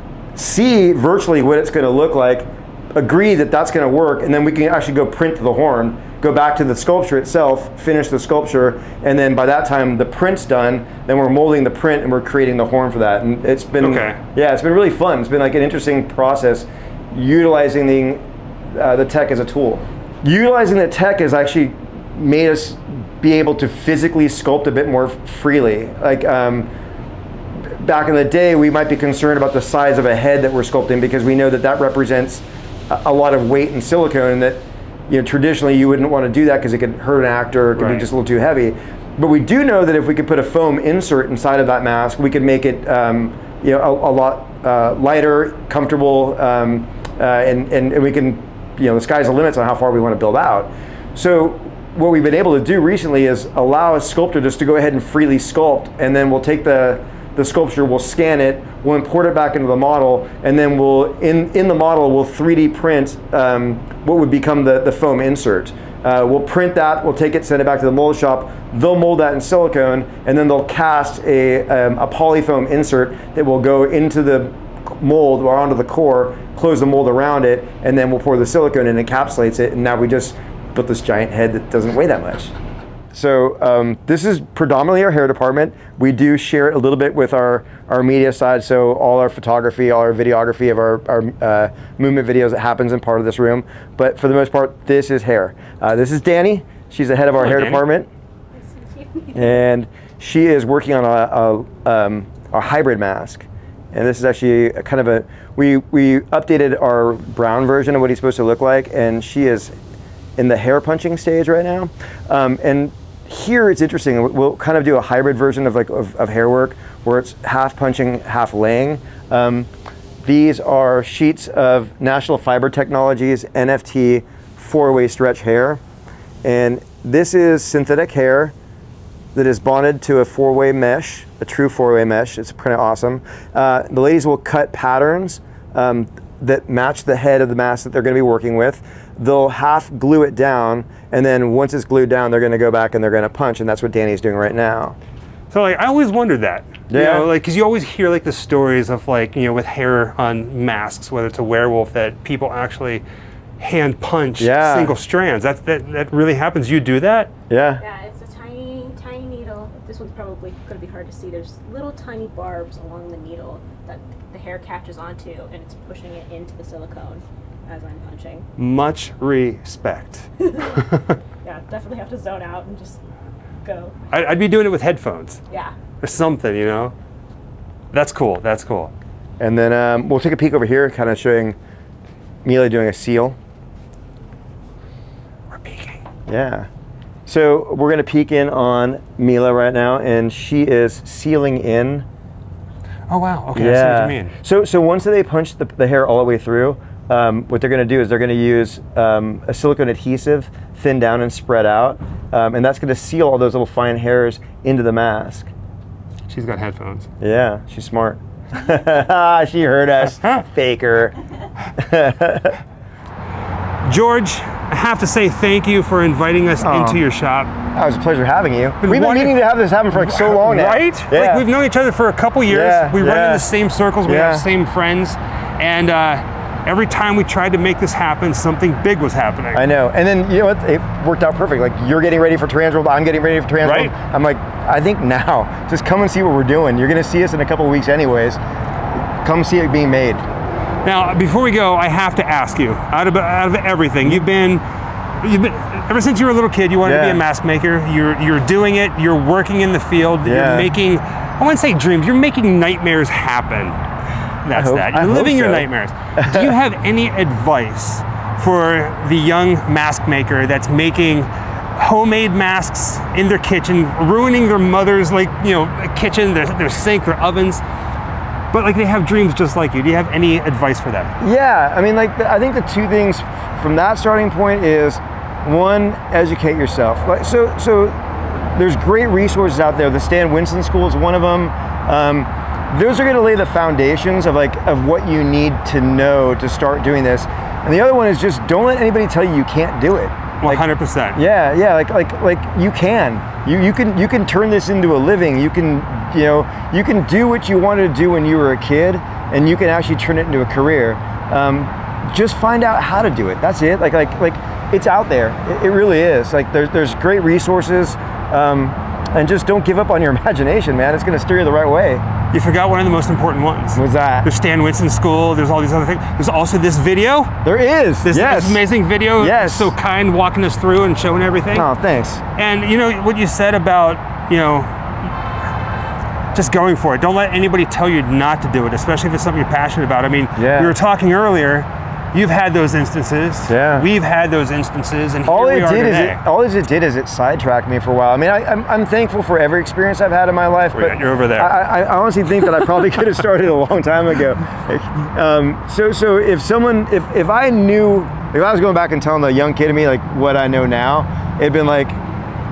see virtually what it's going to look like, agree that that's going to work, and then we can actually go print the horn, go back to the sculpture itself, finish the sculpture, and then by that time the print's done. Then we're molding the print and we're creating the horn for that. And it's been Okay. yeah, it's been really fun. It's been like an interesting process, utilizing the uh, the tech as a tool. Utilizing the tech has actually made us be able to physically sculpt a bit more freely. Like. Um, back in the day, we might be concerned about the size of a head that we're sculpting because we know that that represents a, lot of weight in silicone, and that you know traditionally you wouldn't want to do that because it could hurt an actor, it could Right. be just a little too heavy. But we do know that if we could put a foam insert inside of that mask, we could make it um, you know a, a lot uh, lighter, comfortable, um, uh, and, and and we can you know the sky's the limits on how far we want to build out. So what we've been able to do recently is allow a sculptor just to go ahead and freely sculpt, and then we'll take the the sculpture, we'll scan it, we'll import it back into the model, and then we'll in in the model we'll 3D print um, what would become the the foam insert. Uh, we'll print that, we'll take it, send it back to the mold shop. They'll mold that in silicone, and then they'll cast a, um, a polyfoam insert that will go into the mold or onto the core, close the mold around it, and then we'll pour the silicone and encapsulates it. And now we just built this giant head that doesn't weigh that much. So um, this is predominantly our hair department. We do share it a little bit with our, our media side. So all our photography, all our videography of our, our uh, movement videos that happens in part of this room. But for the most part, this is hair. Uh, this is Danny. She's the head of our Hello, hair Danny. department. and she is working on a, a, um, a hybrid mask. And this is actually a kind of a, we, we updated our brown version of what he's supposed to look like, and she is in the hair punching stage right now. Um, and here it's interesting, we'll kind of do a hybrid version of like of, of hair work where it's half punching, half laying. Um, these are sheets of National Fiber Technologies NFT four-way stretch hair. And this is synthetic hair that is bonded to a four-way mesh, a true four-way mesh. It's pretty awesome. Uh, the ladies will cut patterns um, that match the head of the mask that they're going to be working with. They'll half glue it down, and then once it's glued down, they're going to go back and they're going to punch, and that's what Danny's doing right now. So like I always wondered that. You Yeah. know, like because you always hear like the stories of like you know with hair on masks, whether it's a werewolf, that people actually hand punch Yeah. single strands. That's that that really happens. You do that? Yeah. Yeah, it's a tiny, tiny needle. This one's probably going to be hard to see. There's little tiny barbs along the needle that the hair catches onto, and it's pushing it into the silicone as I'm punching. Much respect. Yeah, definitely have to zone out and just go. I, I'd be doing it with headphones Yeah. or something, you know. That's cool. That's cool. And then um, we'll take a peek over here, kind of showing Mila doing a seal. We're peeking. Yeah. So we're going to peek in on Mila right now, and she is sealing in Oh wow. Okay. I see what you mean. So, so once they punch the, the hair all the way through, um, what they're going to do is they're going to use um, a silicone adhesive, thin down and spread out, um, and that's going to seal all those little fine hairs into the mask. She's got headphones. Yeah, she's smart. she heard us, faker. George, I have to say thank you for inviting us Aw. into your shop. Oh, it was a pleasure having you. We've been meaning to have this happen for like so long now. Right? Yeah. Like we've known each other for a couple years. Yeah, we run in the same circles. We Yeah. have the same friends, and uh, every time we tried to make this happen, something big was happening. I know. And then you know what? It worked out perfect. Like you're getting ready for Transworld, I'm getting ready for Transworld. Right. I'm like, I think now, just come and see what we're doing. You're gonna see us in a couple of weeks anyways. Come see it being made. Now, before we go, I have to ask you, out of out of everything, you've been, you've been ever since you were a little kid, you wanted to be a mask maker. You're you're doing it. You're working in the field. Yeah. You're making. I wouldn't say dreams. You're making nightmares happen. That's hope- that. You're hope living your nightmares. Do you have any advice for the young mask maker that's making homemade masks in their kitchen, ruining their mother's like you know kitchen, their, their sink, their ovens? But like they have dreams just like you. Do you have any advice for them? Yeah, I mean, like I think the two things from that starting point is one, educate yourself. Like so, so there's great resources out there. The Stan Winston School is one of them. Um, those are going to lay the foundations of like of what you need to know to start doing this. And the other one is just don't let anybody tell you you can't do it. Like, 100%. Yeah, yeah, like like like you can. You you can you can turn this into a living. You can you know you can do what you wanted to do when you were a kid, and you can actually turn it into a career. Um, just find out how to do it. That's it. Like like like it's out there. It, it really is. Like there's there's great resources. Um, and just don't give up on your imagination, man. It's going to steer you the right way. You forgot one of the most important ones. What's that? There's Stan Winston School. There's all these other things. There's also this video. There is. This, yes. this amazing video. Yes. So kind, walking us through and showing everything. Oh, thanks. And you know what you said about you know just going for it. Don't let anybody tell you not to do it, especially if it's something you're passionate about. I mean, Yeah. we were talking earlier. You've had those instances. Yeah. We've had those instances, and all here we it did is it, all it did is it sidetracked me for a while. I mean, I, I'm, I'm thankful for every experience I've had in my life, but you're over there. I, I, honestly think that I probably could have started a long time ago. Um, so, so if someone, if, if I knew, if I was going back and telling the young kid in me like what I know now, it'd been like,